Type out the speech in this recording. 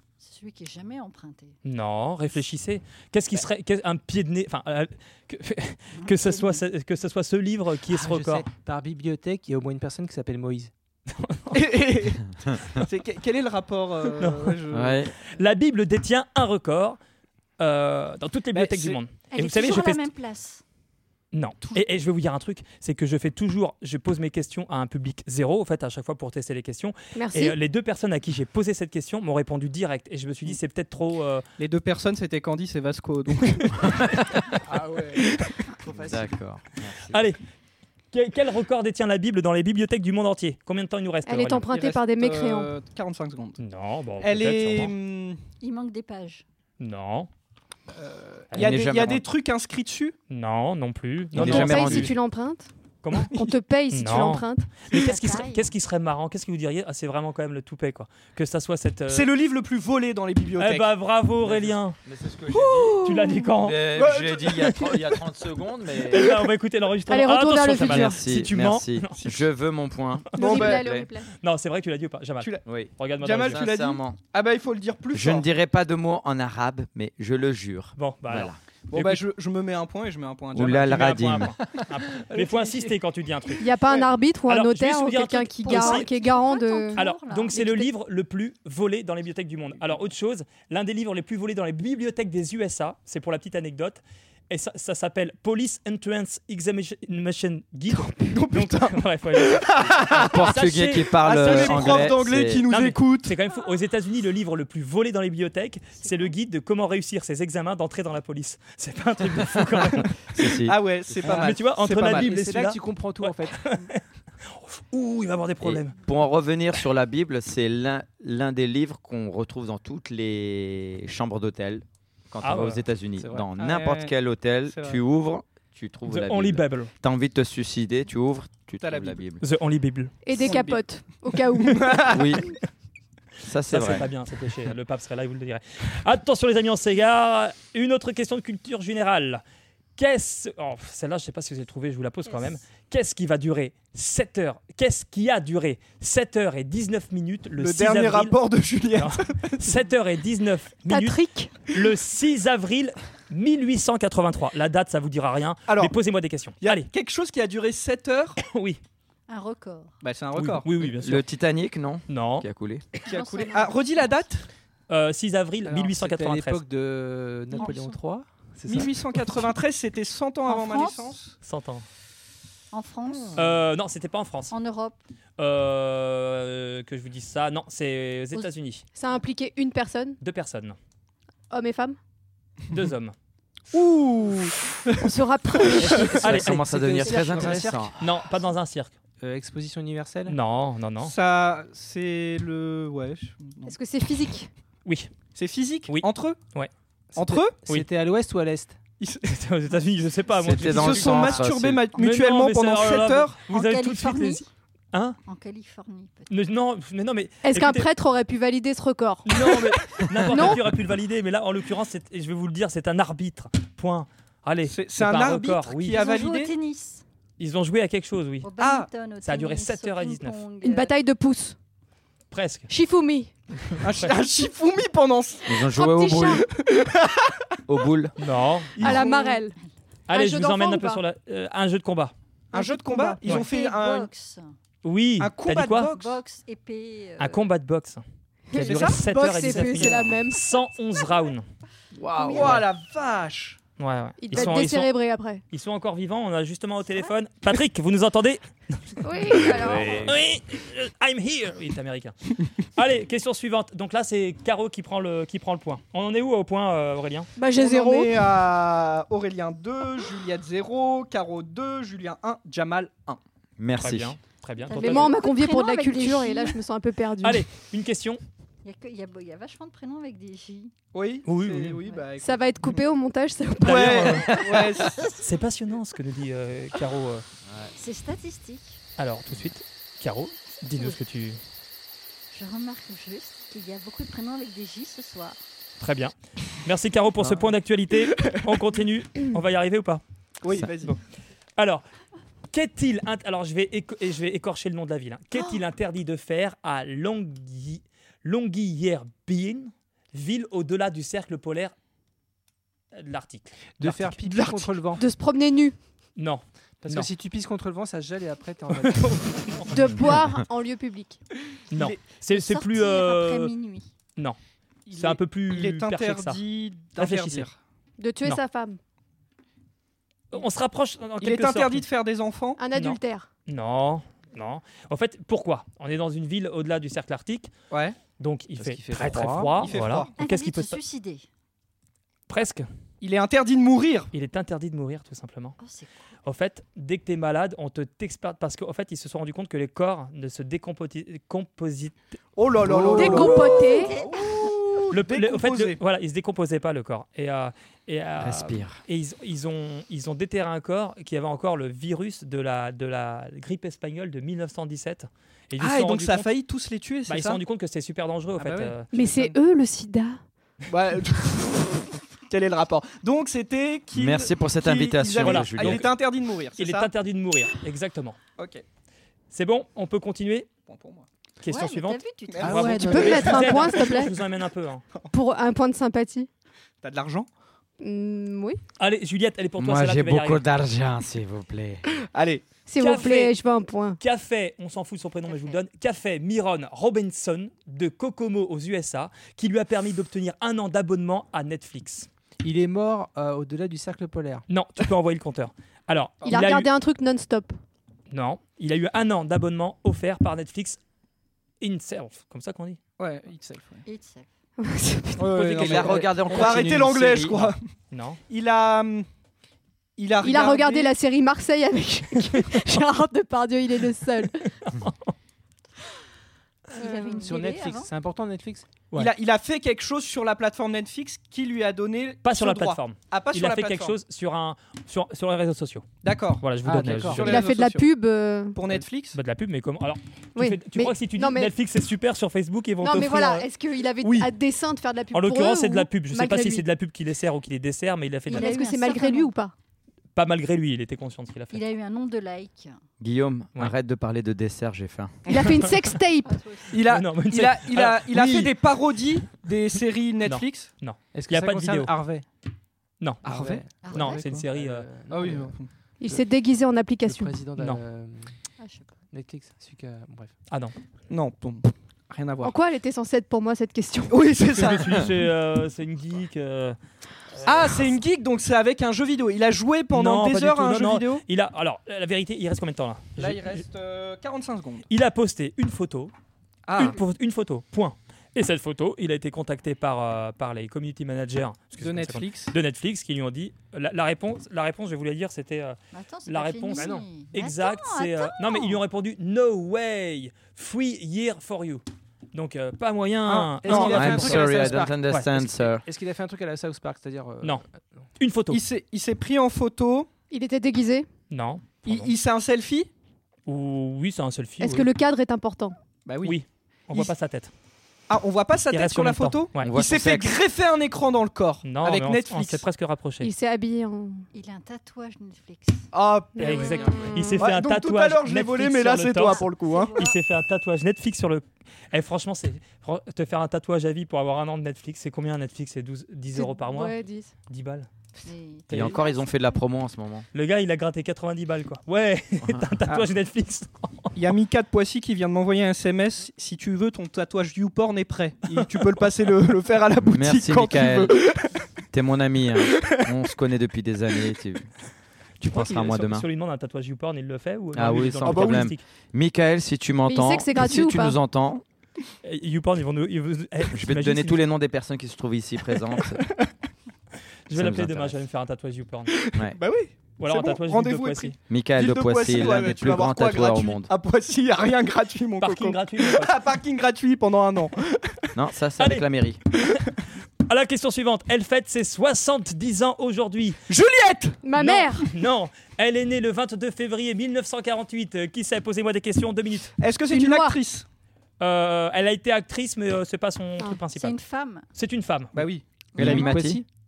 C'est celui qui est jamais emprunté. Non. Réfléchissez. Qu'est-ce qui serait qu'est- un pied de nez Enfin, euh, que, que Hein, ce c'est soit lui. ce- que ce soit ce livre qui est Ah, ce je record. sais, Par bibliothèque, il y a au moins une personne qui s'appelle Moïse. C'est- que- quel est le rapport euh, ouais, je- Ouais. La Bible détient un record euh, dans toutes les Mais bibliothèques du c'est- monde. Elle vous est savez, toujours je à la fais- même place. Non. Et, et je vais vous dire un truc, c'est que je fais toujours, je pose mes questions à un public zéro, en fait, à chaque fois pour tester les questions. Merci. Et euh, les deux personnes à qui j'ai posé cette question m'ont répondu direct. Et je me suis dit, c'est peut-être trop. euh, Les deux personnes, c'était Candice et Vasco. Donc... ah ouais. D'accord. Allez, quel, quel record détient la Bible dans les bibliothèques du monde entier Combien de temps il nous reste Elle est Aurélien empruntée par des mécréants. 45 euh, secondes. Non, bon. Elle peut-être, est. sûrement. hum, Il manque des pages. Non, Il y a, Elle n'est des, il y jamais a des rentrée. trucs inscrits dessus. non, non plus. Il Non, On n'est non, te jamais paye rendu. si tu l'empruntes. Comment On te paye si tu Non. l'empruntes. Mais qu'est-ce qui, Bataille. serait- qu'est-ce qui serait marrant Qu'est-ce que vous diriez Ah, c'est vraiment quand même le toupet, quoi. Que ça soit cette. euh, C'est le livre le plus volé dans les bibliothèques. Eh bah, bravo, Aurélien Mais c'est ce que j'ai dit. Tu l'as dit quand Mais Ouais, J'ai dit il y, a 30, il y a 30 secondes, mais. Eh ben, on va écouter l'enregistrement. Allez, retourne vers Attention, le Jamal. futur. Merci, Si tu merci. mens. Je veux mon point. Le Bon, replay, bah, le ouais. replay. Non, c'est vrai que tu l'as dit ou pas Jamal. Tu l'as- Oui. Regarde-moi dans Jamal, les yeux. tu l'as dit Sincèrement. Ah bah il faut le dire plus. Je fort. ne dirai pas de mots en arabe, mais je le jure. Bon, bah alors. Voilà. Bon bah je, je me mets un point et je mets un point à Jamal. Oula Tu le mets un point, un radim. point, un point. Mais faut insister quand tu dis un truc. Il n'y a pas un arbitre ou un Alors, je vais juste notaire vous ou dire un quelqu'un truc qui, pour gar- aussi. qui est garant de. Attends. Alors, Bonjour, là. donc c'est le Mais peut-être- livre le plus volé dans les bibliothèques du monde. Alors, autre chose, l'un des livres les plus volés dans les bibliothèques des USA, c'est pour la petite anecdote, et ça, ça s'appelle Police Entrance Examination Guide. Oh, Donc, bref, ouais, je- Un Portugais qui Ah, parle c'est les anglais. profs d'anglais c'est- qui nous Non, mais- écoutent. c'est quand même fou. Aux États-Unis, le livre le plus volé dans les bibliothèques, c'est le guide de comment réussir ses examens d'entrée dans la police. C'est pas un truc de fou quand même. Si, si. Ah ouais, c'est pas Mais mal. tu vois, entre C'est pas la mal. Bible et C'est là celui-là, que tu comprends tout Ouais. en fait. ouh, il va avoir des problèmes. Et pour en revenir sur la Bible, c'est l'un l'un des livres qu'on retrouve dans toutes les chambres d'hôtel quand Ah on va ouais. aux États-Unis. C'est vrai. Dans Ah ouais, n'importe ouais. quel hôtel, C'est vrai. tu ouvres, tu trouves The la Only Bible. Bible. T'as envie de te suicider, tu ouvres, tu T'as trouves la la Bible. The Only Bible. Et des Zombie. capotes, au cas où. oui, Ça, ça c'est c'est vrai. pas bien, c'est péché. Le pape serait là, il vous le dirait. Attention, les amis, on s'égare. Une autre question de culture générale. Qu'est-ce. oh, pff, Celle-là, je sais pas si vous avez trouvé, je vous la pose quand même. Qu'est-ce qui va durer 7 heures Qu'est-ce qui a duré 7 heures et 19 minutes le, Le, 6 dernier avril rapport de Julien. Non. 7 heures et 19 minutes Patrick, le 6 avril 1883. La date, ça vous dira rien. Alors, mais posez-moi des questions. il y a Allez, quelque chose qui a duré 7 heures. oui. Un record. Bah c'est un record. Oui, oui, oui, bien sûr. Le Titanic, non Non. Qui a coulé. Qui a Non, coulé. c'est un Ah, record. redis la date. Euh, 6 avril Alors, c'était à 1893. l'époque de Napoléon III. C'est ça 1893, c'était 100 ans En avant ma France naissance. 100 ans. En France Euh, non, c'était pas en France. En Europe Euh, que je vous dise ça. Non, c'est aux Aux- États-Unis. ça a impliqué une personne, Deux personnes, homme et femme. deux hommes. Ouh On se rapproche. Ça Allez, commence à allez, devenir c'est- très intéressant. Non, pas dans un cirque. euh, Exposition universelle Non, non, non. Ça, c'est le. Ouais. je- non. Est-ce que c'est physique Oui, C'est physique Oui. Entre eux Ouais. Entre C'était- eux Oui. C'était à l'ouest ou à l'est C'était aux États-Unis, je sais pas. Moi, C'était Ils dans se le sont centre, masturbés c'est- ma- Mais non, mutuellement mais pendant c'est- alors là, 7 heures vous en avez tout de suite les. Californie Hein En Californie, peut-être. Ne- Non, mais non, mais Est-ce qu'un Écoutez- prêtre aurait pu valider ce record Non, mais n'importe Non. qui aurait pu le valider, mais là, en l'occurrence, c'est- et je vais vous le dire, c'est un arbitre. Point. Allez, C'est- c'est C'est un pas arbitre record, oui. qui Ils a ont joué au validé. tennis. ils ont joué à quelque chose, oui. Au Ah, badminton, au ça a duré tennis, 7h19. au ping-pong, Une euh, bataille de pouces. Presque. Shifumi. Un, chi- un Shifumi pendant. Ils ont joué Un au petit boule. chat Au boule. Non. à la ont- marelle. Allez, Un je jeu vous emmène d'enfant un ou peu pas sur la- euh, un jeu de combat. Un jeu de combat. Ils ont fait épée, un, euh, Boxe, Oui. un T'as combat dit de quoi boxe. boxe épée. euh, Un combat de boxe. Qui a C'est duré ça 7 heures Box et et 17 plus, minutes. c'est la même. 111 rounds. Waouh. Oh la vache Ouais, ouais. Il Ils, va sont, être ils, sont, décérébré après. ils sont encore vivants. On a justement au téléphone. Patrick, vous nous entendez Oui, alors. Oui, euh, I'm here. Il est américain. Allez, question suivante. Donc là, c'est Caro qui prend le qui prend le point. On en est où au point, euh, Aurélien Bah, j'ai On en zéro. est à Aurélien 2, Juliette 0, Caro 2, Julien 1, Jamal 1. Très Merci. bien, très bien. Mais Ton Mais tas- moi, on euh, m'a convié pour de la Prénom avec des culture et là, J. je me sens un peu perdue. Allez, une question. Il y, a que- il y a il y a vachement de prénoms avec des J. Oui Oui, c'est- oui. bah, écoute. Ça va être coupé au montage, ça ou pas Ouais, D'ailleurs, euh, ouais, c'est- C'est passionnant ce que nous dit euh, Caro. euh. C'est statistique. Alors tout de suite, Caro, dis-nous ce que tu. Je remarque juste qu'il y a beaucoup de prénoms avec des J ce soir. Très bien. Merci Caro pour ce point d'actualité. On continue. On va y arriver ou pas oui, Ça- vas-y. bon. Alors, qu'est-il int- alors je vais éco- et je vais écorcher le nom de la ville. hein. Qu'est-il interdit de faire à Longhi- Longyearbyen, ville au-delà du cercle polaire euh, de l'Arctique De faire L'Arctique. pipi contre le vent. De se promener nu, Non. Parce Non. que si tu pisses contre le vent, ça gèle et après t'es en mode- de boire en lieu public. Non. est- C'est c'est plus. Sortir euh, après minuit. c'est un peu plus Il est perché que ça. interdit Réfléchissez. d'interdire. De tuer Non. sa femme. On se rapproche. en- en Il est quelque sorte. interdit de faire des enfants. Un Non. adultère. Non, non. En fait, pourquoi On est dans une ville au-delà du cercle arctique, Ouais. donc il Parce fait, qu'il fait très très froid. froid. Il fait voilà. froid. Donc, Qu'est-ce Interdit qui peut de se se suicider Presque. Il est interdit de mourir. Il est interdit de mourir, tout simplement. Oh, c'est cool. En fait, dès que tu es malade, on te t'experte parce qu'en fait, ils se sont rendus compte que les corps ne se décomposaient. Oh là là là là là. Décompoté. Le, le- en fait, décomposé. le- voilà, ils se décomposaient pas le corps. Et, euh, et, euh, Respire. et ils, ils ont, ils ont déterré un corps qui avait encore le virus de la, de la grippe espagnole de 1917. Et ils se Ah, sont et donc rendus ça a compte- failli tous les tuer, bah, c'est ils se sont ça rendus compte que c'était super dangereux, au Ah fait. bah ouais. euh, Mais c'est eux le sida. Ouais. Quel est le rapport Donc c'était qui Merci pour cette qu'il- invitation, ils avaient- Julien. Ah, il était interdit de mourir, c'est Il est ça interdit de mourir, exactement. OK. C'est bon, on peut continuer Point pour moi. Question Ouais, mais suivante. T'as vu, tu te Ah rends ouais, compte. tu non, peux mais me je mettre vous un aide, point, hein, s'il te plaît Je vous emmène un peu. hein. Pour un point de sympathie. T'as de l'argent Hmm, oui. Allez, Juliette, elle est pour toi. celle-là, tu vas y arriver. d'argent, s'il vous plaît. Allez. S'il Café. vous plaît, je veux un point. Café, on s'en fout de son prénom, mais je vous le donne. Café Miron Robinson de Kokomo aux USA, qui lui a permis d'obtenir un an d'abonnement à Netflix. Il est mort euh, au-delà du cercle polaire. Non, tu peux envoyer le compteur. Alors, Il a regardé un truc non-stop. eu... non, il a eu un an d'abonnement offert par Netflix himself, comme ça qu'on dit. Ouais, itself. Et tu sais, Posez Il a question. regardé en On va arrêter l'anglais, je crois. Non. Il a hum, il a Il a regardé la série Marseille avec Gérard Depardieu, il est le seul. Il Euh, avait une Sur télé Netflix. avant. C'est important Netflix Ouais. Il, a, il a fait quelque chose sur la plateforme Netflix qui lui a donné. Pas sur ce la droit. plateforme. Ah, pas il sur a la fait quelque plateforme. chose sur, un, sur, sur les réseaux sociaux. D'accord. Voilà, je vous Ah, donne. d'accord. je- Sur les Il a fait de la réseaux sociaux. pub. euh, Pour Netflix Bah, de la pub, mais comment Alors, tu, oui. fais- tu Mais- crois que si tu dis non, mais- Netflix c'est super sur Facebook, ils vont Non, mais t'offrir. voilà, euh, est-ce qu'il avait oui. à dessein de faire de la pub En pour l'occurrence, eux c'est de la ou pub. Je sais malgré pas si lui c'est de la pub qui les sert ou qui les dessert, mais il a fait de Il la a Est-ce que eu un c'est malgré certain lui ou pas Pas malgré lui, il était conscient de ce qu'il a fait. Il a eu un nombre de likes. Guillaume, Ouais. arrête de parler de dessert, j'ai faim. Il a fait une sex tape. Ah, toi aussi. Il a, Mais non, mais c'est- il a, il a, Alors, il a oui. fait des parodies des séries Netflix. Est-ce Y que a ça pas de concerne vidéo. Harvey Non. Harvey Ah, Non, ouais. c'est une quoi série, Euh, Ah oui. euh, Il s'est déguisé en le application. président de Non. euh, Ah, je sais pas. Netflix. Celui qui a- Bref. Ah non. Non, bon, rien à En voir. quoi elle était censée être pour moi cette question Oui, c'est ça. Je suis- C'est euh, c'est une geek. euh, Ah, c'est une geek, donc c'est avec un jeu vidéo. Il a joué Non, pendant pas des du heures tout, à un non, jeu non. vidéo. Il a. Alors, la vérité, il reste combien de temps là Là, Je- il je- reste euh, 45 secondes. Il a posté une photo, Ah, une, pour- une photo, point. Et cette photo, il a été contacté par, euh, par les community managers de excusez-moi, Netflix. c'est comme- de Netflix qui lui ont dit la, la réponse. La réponse, je vais vous la dire, c'était euh, Mais attends, c'est La pas réponse- fini. Bah Mais exact. attends, C'est euh, non, mais ils lui ont répondu no way, free year for you. Donc euh, pas moyen. Ah, est-ce Non, qu'il a fait un I'm truc sorry, à la I South don't Park Ouais, understand, sir. Est-ce qu'il a fait un truc à la South Park C'est-à-dire. euh, Non. une photo. Il s'est- il s'est pris en photo. Il était déguisé. Non. Il, Pardon. il c'est un selfie Ou oui, c'est un selfie. Est-ce oui. que le cadre est important Bah oui. On voit il- pas sa tête. Ah, on voit pas sa Il tête reste sur la combien de temps photo Ouais. On voit Il s'est son fait sexe. greffer un écran dans le corps Non, avec mais on- On Netflix. s'est presque rapproché. Il s'est habillé en. Il a un tatouage Netflix. Ah, Ouais, exact. Mmh. Il s'est fait ouais, un donc tatouage. tout à l'heure je l'ai Netflix volé, mais sur là le c'est torse. toi pour le coup. Hein. Il s'est fait un tatouage Netflix sur le. Eh, franchement, c'est fran- te faire un tatouage à vie pour avoir un an de Netflix, c'est combien un Netflix C'est 12 10 euros par mois Ouais, 10. 10 balles Mais- Et encore, ils ont fait de la promo en ce moment. Le gars, il a gratté 90 balles, quoi. Ouais, t'as Ah. un tatouage Netflix. Il y a Mika de Poissy qui vient de m'envoyer un SMS. Si tu veux, ton tatouage YouPorn est prêt. Il- tu peux le passer le, le faire à la boutique Merci, quand Michael. tu veux. T'es mon ami. hein. On se connaît depuis des années. tu- Tu penseras à moi sur, demain. Si on lui demande un tatouage YouPorn, il le fait ou euh, Ah non, lui, oui, il est dans sans le problème. plastique. Michael, si tu sait m'entends, que c'est gratuit si ou tu pas nous entends, Eh, YouPorn, ils vont nous. ils vont- eh, je vais te t'imagines donner si- tous les noms des personnes qui se trouvent ici présentes. Je ça vais nous l'appeler demain, intéresse. je vais me faire un tatouage YouPorn. Ouais. Bah oui, Ou alors C'est un bon, tatouage de rendez-vous est Poissy. pris. Michael de Poissy, l'un des ouais, tu vas plus avoir grands quoi tatoueurs au gratuit monde. À Poissy, il n'y a rien gratuit, mon Parking coco. gratuit. mon pote. Ah, parking gratuit pendant un an. Non, ça, c'est Allez. avec la mairie. À la question suivante, elle fête ses 70 ans aujourd'hui. Juliette Ma Non. mère Non, elle est née le 22 février 1948. Euh, Qui sait Posez-moi des questions, deux minutes. Est-ce que c'est Une une, loi. actrice Euh, elle a été actrice, mais euh, c'est pas son Ah, truc C'est principal. une femme. C'est une femme. Bah oui. Elle Mimi habite Mati Poissy